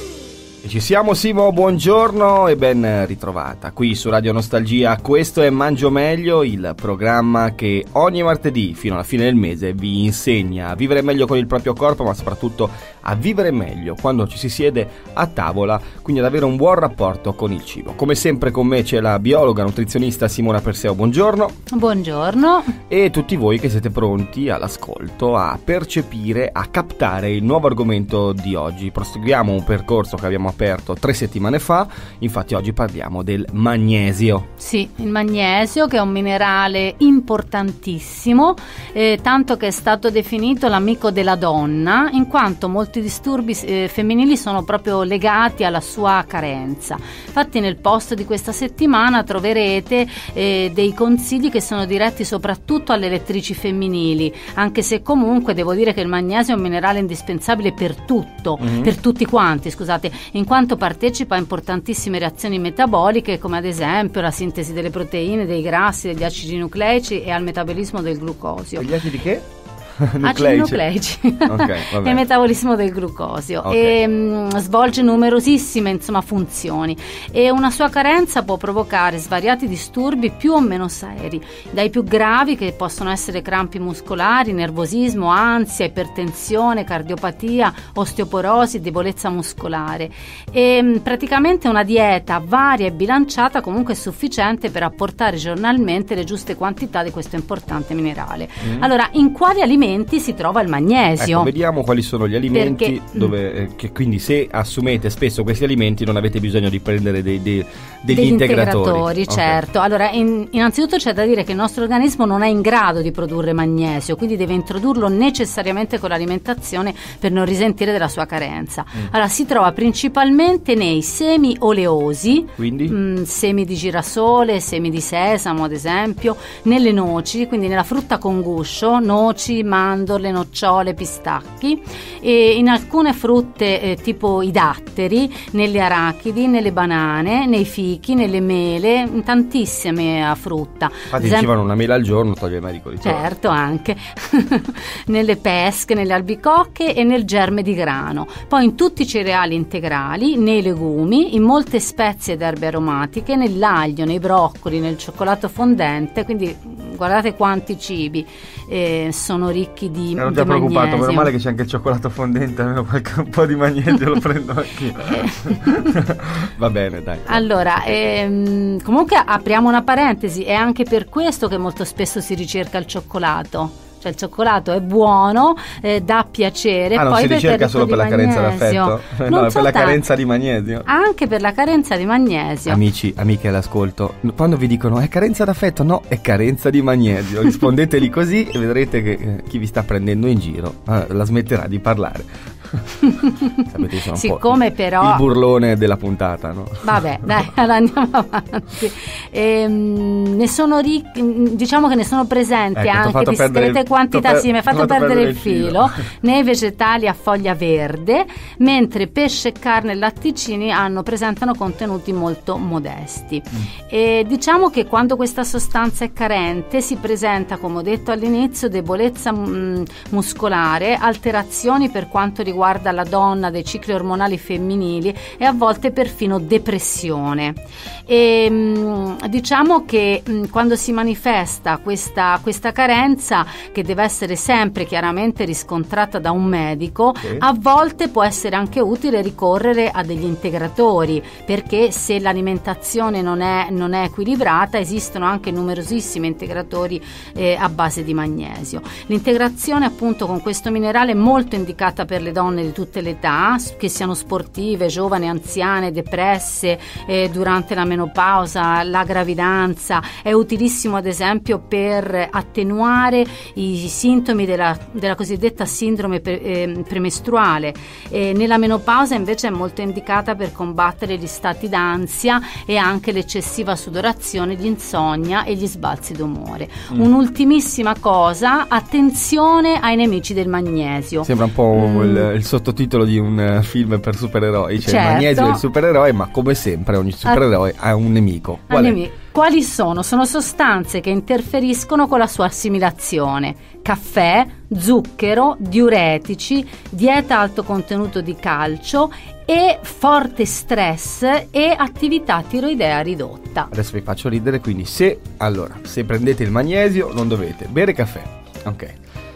Ci siamo Simo, buongiorno e ben ritrovata qui su Radio Nostalgia. Questo è Mangio Meglio, il programma che ogni martedì fino alla fine del mese vi insegna a vivere meglio con il proprio corpo, ma soprattutto a vivere meglio quando ci si siede a tavola, quindi ad avere un buon rapporto con il cibo. Come sempre con me c'è la biologa nutrizionista Simona Perseo, buongiorno. Buongiorno. E tutti voi che siete pronti all'ascolto a percepire, a captare il nuovo argomento di oggi. Proseguiamo un percorso che abbiamo aperto tre settimane fa, infatti oggi parliamo del magnesio. Sì, il magnesio che è un minerale importantissimo, eh, tanto che è stato definito l'amico della donna, in quanto molti disturbi eh, femminili sono proprio legati alla sua carenza. Infatti nel post di questa settimana troverete eh, dei consigli che sono diretti soprattutto alle lettrici femminili, anche se comunque devo dire che il magnesio è un minerale indispensabile per tutto, mm-hmm. per tutti quanti, scusate, in quanto partecipa a importantissime reazioni metaboliche come ad esempio la sintesi delle proteine, dei grassi, degli acidi nucleici e al metabolismo del glucosio. Gli acidi che? Acidi nucleici. okay, e metabolismo del glucosio. Okay. e mh, mm, svolge numerosissime insomma, funzioni e una sua carenza può provocare svariati disturbi più o meno seri dai più gravi che possono essere crampi muscolari, nervosismo, ansia, ipertensione, cardiopatia, osteoporosi, debolezza muscolare. E mh, mm, praticamente una dieta varia e bilanciata comunque è sufficiente per apportare giornalmente le giuste quantità di questo importante minerale. Mm. allora in quali alimenti alimenti si trova il magnesio. Ecco, vediamo quali sono gli alimenti Perché, dove, eh, che quindi se assumete spesso questi alimenti non avete bisogno di prendere dei, dei, degli, degli integratori. integratori certo. Okay. Allora, in, innanzitutto c'è da dire che il nostro organismo non è in grado di produrre magnesio, quindi deve introdurlo necessariamente con l'alimentazione per non risentire della sua carenza. Mm. Allora, si trova principalmente nei semi oleosi, quindi? Mh, mm, semi di girasole, semi di sesamo ad esempio, nelle noci, quindi nella frutta con guscio, noci, mandorle, nocciole, pistacchi e in alcune frutte eh, tipo i datteri, nelle arachidi, nelle banane, nei fichi, nelle mele, in tantissime a frutta. Infatti Esem- dicevano una mela al giorno toglie il medico di Certo, anche. nelle pesche, nelle albicocche e nel germe di grano. Poi in tutti i cereali integrali, nei legumi, in molte spezie ed erbe aromatiche, nell'aglio, nei broccoli, nel cioccolato fondente, quindi guardate quanti cibi eh, sono ricchi di, Ero già preoccupato, magnesio. meno male che c'è anche il cioccolato fondente, almeno qualche un po' di magnesio lo prendo anch'io. Va bene, dai. Allora, ehm, comunque apriamo una parentesi, è anche per questo che molto spesso si ricerca il cioccolato cioè il cioccolato è buono, eh, dà piacere. Ah, non poi si ricerca solo per la carenza d'affetto? No, è per la carenza di magnesio. Anche per la carenza di magnesio. Amici, amiche all'ascolto, quando vi dicono è carenza d'affetto, no, è carenza di magnesio. Rispondeteli così e vedrete che eh, chi vi sta prendendo in giro eh, la smetterà di parlare. Sapete, sono Siccome però... Il burlone della puntata, no? Vabbè, dai, andiamo avanti. Ehm, ne sono ricchi, diciamo che ne sono presenti ecco, anche discrete quantità, per, sì, mi hai fatto, fatto perdere, il filo, filo. nei vegetali a foglia verde, mentre pesce, carne e latticini hanno, presentano contenuti molto modesti. Mm. E diciamo che quando questa sostanza è carente si presenta, come ho detto all'inizio, debolezza mh, mm, muscolare, alterazioni per quanto riguarda riguarda la donna, dei cicli ormonali femminili e a volte perfino depressione. E, mm, diciamo che mh, mm, quando si manifesta questa, questa, carenza, che deve essere sempre chiaramente riscontrata da un medico, okay. a volte può essere anche utile ricorrere a degli integratori, perché se l'alimentazione non è, non è equilibrata esistono anche numerosissimi integratori eh, a base di magnesio. L'integrazione appunto con questo minerale è molto indicata per le donne donne di tutte le età, che siano sportive, giovani, anziane, depresse, eh, durante la menopausa, la gravidanza. È utilissimo ad esempio per attenuare i sintomi della, della cosiddetta sindrome pre, eh, premestruale. Eh, nella menopausa invece è molto indicata per combattere gli stati d'ansia e anche l'eccessiva sudorazione, l'insonnia e gli sbalzi d'umore. Mm. Un'ultimissima cosa, attenzione ai nemici del magnesio. Sembra un po' mm. il, il sottotitolo di un uh, film per supereroi, cioè certo. il magnesio è il supereroe, ma come sempre ogni supereroe ha un nemico. Qual? Nemico. Quali sono? Sono sostanze che interferiscono con la sua assimilazione. Caffè, zucchero, diuretici, dieta alto contenuto di calcio e forte stress e attività tiroidea ridotta. Adesso vi faccio ridere, quindi se, allora, se prendete il magnesio non dovete bere caffè. Ok.